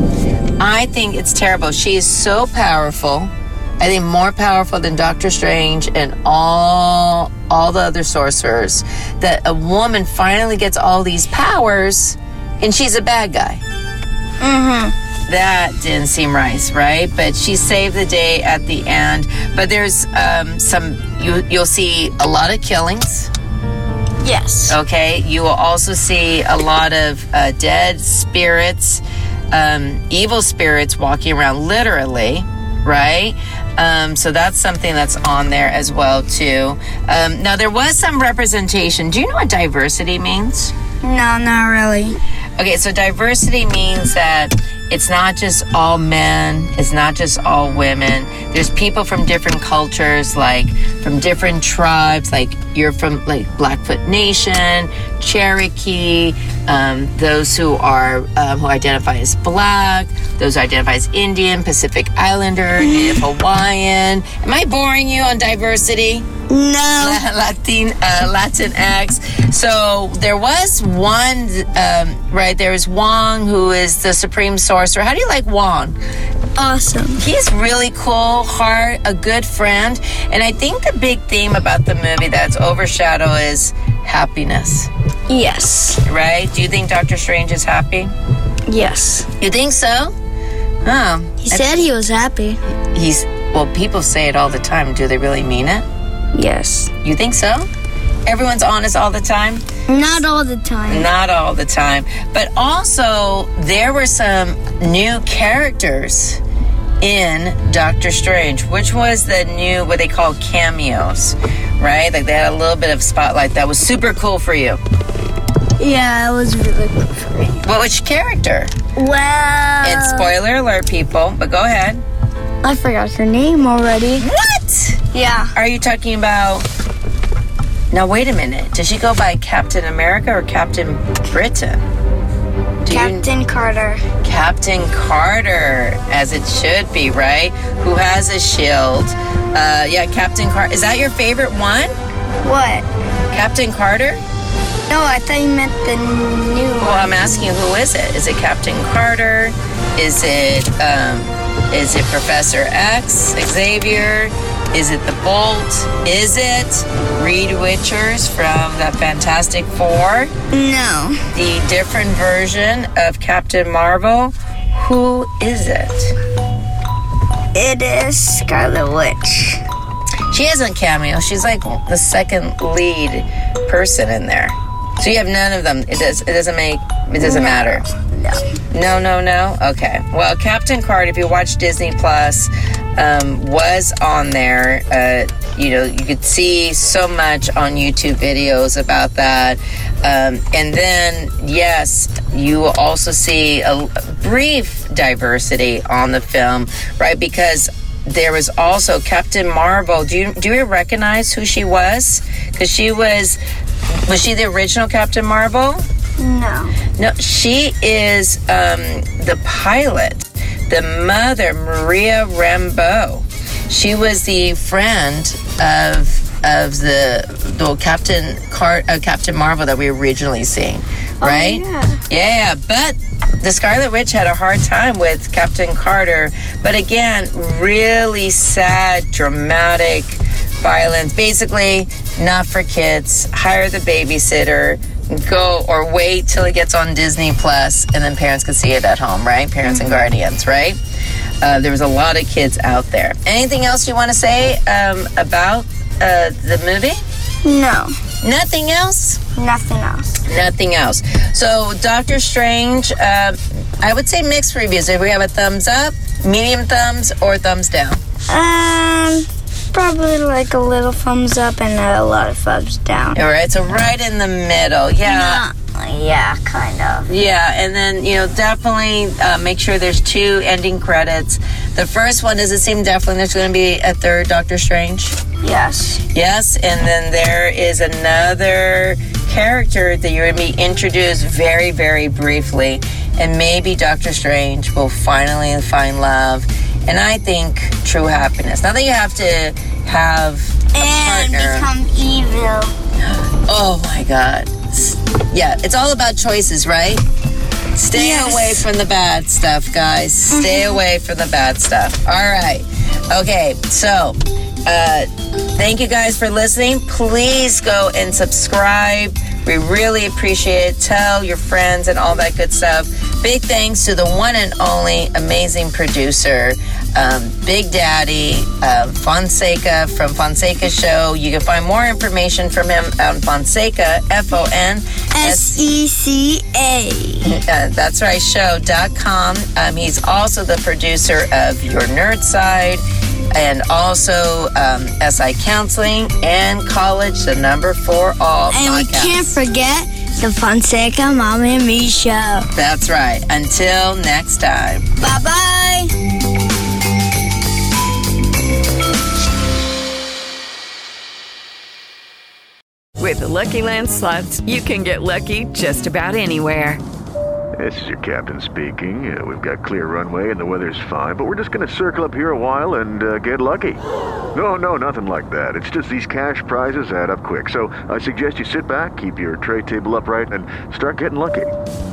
I think it's terrible. She is so powerful. I think more powerful than Doctor Strange and all all the other sorcerers. That a woman finally gets all these powers, and she's a bad guy. Mm-hmm. That didn't seem right, right? But she saved the day at the end. But there's um, some you you'll see a lot of killings. Yes. Okay, you will also see a lot of uh, dead spirits, um, evil spirits walking around literally, right? Um, so that's something that's on there as well too. Um, now there was some representation. Do you know what diversity means? No, not really. Okay, so diversity means that it's not just all men, it's not just all women. There's people from different cultures, like from different tribes, like you're from like Blackfoot Nation, Cherokee, um, those who are um, who identify as black, those who identify as Indian, Pacific Islander, Native Hawaiian. Am I boring you on diversity? No. Latin uh, Latinx. So there was one, um, right? There was Wong, who is the supreme sorcerer. How do you like Wong? Awesome. He's really cool, heart, a good friend, and I think the big theme about the movie that's overshadow is happiness, Yes. right? Do you think Doctor Strange is happy? Yes. You think so? Oh, He said he was happy. he's well. People say it all the time. Do they really mean it? Yes. You think so? Everyone's honest all the time. Not all the time. Not all the time. But also, there were some new characters in Doctor Strange, which was the new, what they call cameos, right? Like they had a little bit of spotlight that was super cool for you. Yeah, it was really good for me. What, which character? Well, and spoiler alert, people, but go ahead. I forgot her name already. What? Yeah. Are you talking about. Now, wait a minute. Does she go by Captain America or Captain Britain? Do you- Captain Carter. Captain Carter, as it should be, right? Who has a shield. Uh, yeah, Captain Carter. Is that your favorite one? What? Captain Carter? No, I thought you meant the new Well, one. I'm asking who is it? Is it Captain Carter? Is it, um, is it Professor X, Xavier? Is it the Bolt? Is it Reed Richards from the Fantastic Four? No. The different version of Captain Marvel? Who is it? It is Scarlet Witch. She hasn't cameo. She's like the second lead person in there. So you have none of them. It does. It doesn't make. It doesn't matter. No, no, no. No. Okay. Well, Captain Card, if you watch Disney Plus, um, was on there. Uh, you know, you could see so much on YouTube videos about that. Um, and then, yes, you will also see a, a brief diversity on the film, right? Because there was also Captain Marvel. Do you do you recognize who she was? Because she was was she the original Captain Marvel? No. No, she is um, the pilot, the mother, Maria Rambeau. She was the friend of of the the Captain Car- uh, Captain Marvel that we originally seen, right? yeah. Yeah, but the Scarlet Witch had a hard time with Captain Carter. But again, really sad, dramatic violence. Basically, not for kids. Hire the babysitter. Go or wait till it gets on Disney Plus, and then parents can see it at home, right? Parents and guardians, right? Uh, there was a lot of kids out there. Anything else you want to say um, about uh, the movie? No. Nothing else? Nothing else. Nothing else. So, Doctor Strange, uh, I would say mixed reviews. If we have a thumbs up, medium thumbs, or thumbs down. Um, probably like a little thumbs up and a lot of thumbs down. All right, so right in the middle. Yeah. yeah, kind of. Yeah, and then, you know, definitely uh, make sure there's two ending credits. The first one, does it seem definitely there's going to be a third Doctor Strange? Yes. Yes, and then there is another character that you're going to be introduced very, very briefly. And maybe Doctor Strange will finally find love. And I think true happiness. Not that you have to have a And partner. become evil. Oh my God. Yeah, it's all about choices, right? Stay Yes. away from the bad stuff, guys. Stay away from the bad stuff. All right. Okay, so uh, thank you guys for listening. Please go and subscribe. We really appreciate it. Tell your friends and all that good stuff. Big thanks to the one and only amazing producer, um, Big Daddy uh, Fonseca from Fonseca Show. You can find more information from him on Fonseca, F O N S E C A. uh, that's right, show.com. Um, he's also the producer of Your Nerd Side and also um, SI Counseling and College, the number for all. And we can't forget the Fonseca Mom and Me show. That's right. Until next time. Bye bye. With the Lucky Land slots, you can get lucky just about anywhere. This is your captain speaking. Uh, we've got clear runway and the weather's fine, but we're just going to circle up here a while and uh, get lucky. No, no, nothing like that. It's just these cash prizes add up quick. So I suggest you sit back, keep your tray table upright, and start getting lucky.